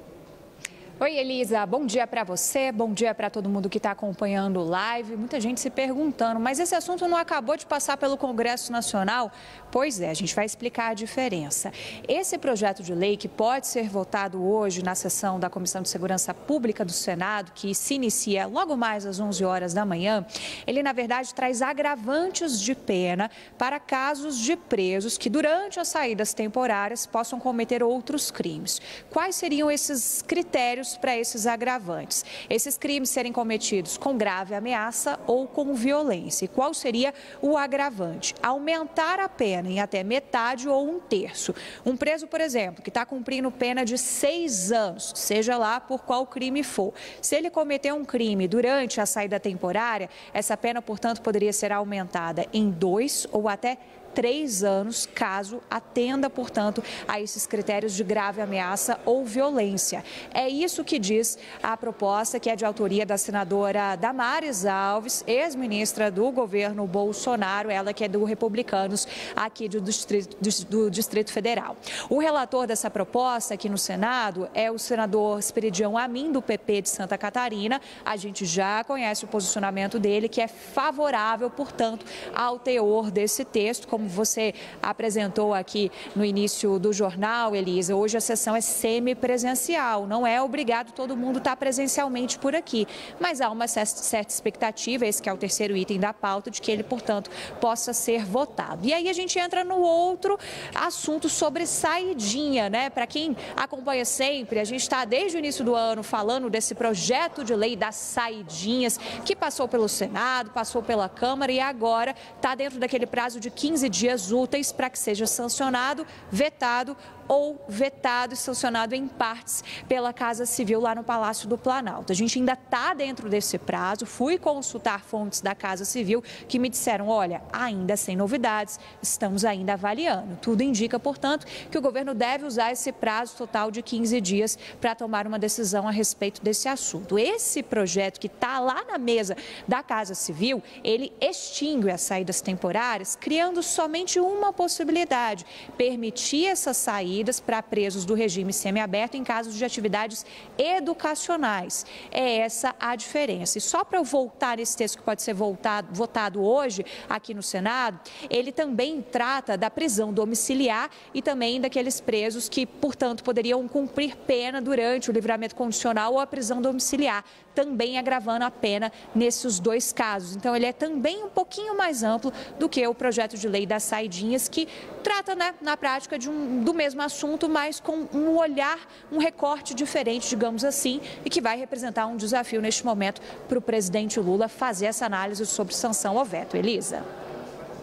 Oi, Elisa. Bom dia para você, bom dia para todo mundo que está acompanhando o live. Muita gente se perguntando, mas esse assunto não acabou de passar pelo Congresso Nacional? Pois é, a gente vai explicar a diferença. Esse projeto de lei que pode ser votado hoje na sessão da Comissão de Segurança Pública do Senado, que se inicia logo mais às 11 horas da manhã, ele na verdade traz agravantes de pena para casos de presos que durante as saídas temporárias possam cometer outros crimes. Quais seriam esses critérios? Para esses agravantes. Esses crimes serem cometidos com grave ameaça ou com violência. E qual seria o agravante? Aumentar a pena em até metade ou um terço. Um preso, por exemplo, que está cumprindo pena de seis anos, seja lá por qual crime for. Se ele cometer um crime durante a saída temporária, essa pena, portanto, poderia ser aumentada em dois ou até três anos, caso atenda, portanto, a esses critérios de grave ameaça ou violência. É isso que diz a proposta, que é de autoria da senadora Damares Alves, ex-ministra do governo Bolsonaro, ela que é do Republicanos aqui do Distrito, do Distrito Federal. O relator dessa proposta aqui no Senado é o senador Esperidião Amin, do PP de Santa Catarina. A gente já conhece o posicionamento dele, que é favorável, portanto, ao teor desse texto, como você apresentou aqui no início do jornal, Elisa, hoje a sessão é semipresencial, não é obrigado todo mundo estar presencialmente por aqui, mas há uma certa expectativa, esse que é o terceiro item da pauta, de que ele, portanto, possa ser votado. E aí a gente entra no outro assunto sobre saidinha, né? Para quem acompanha sempre, a gente está desde o início do ano falando desse projeto de lei das saidinhas que passou pelo Senado, passou pela Câmara e agora está dentro daquele prazo de 15 dias úteis para que seja sancionado, vetado ou vetado e sancionado em partes pela Casa Civil lá no Palácio do Planalto. A gente ainda está dentro desse prazo. Fui consultar fontes da Casa Civil que me disseram: olha, ainda sem novidades, estamos ainda avaliando. Tudo indica, portanto, que o governo deve usar esse prazo total de 15 dias para tomar uma decisão a respeito desse assunto. Esse projeto que está lá na mesa da Casa Civil, ele extingue as saídas temporárias, criando somente uma possibilidade: permitir essa saída saídas para presos do regime semiaberto em casos de atividades educacionais. É essa a diferença. E só para eu voltar esse texto que pode ser voltado, votado hoje aqui no Senado, ele também trata da prisão domiciliar e também daqueles presos que, portanto, poderiam cumprir pena durante o livramento condicional ou a prisão domiciliar, também agravando a pena nesses dois casos. Então, ele é também um pouquinho mais amplo do que o projeto de lei das saidinhas, que trata, né, na prática, de um, do mesmo assunto, mas com um olhar, um recorte diferente, digamos assim, e que vai representar um desafio neste momento para o presidente Lula fazer essa análise sobre sanção ao veto. Elisa.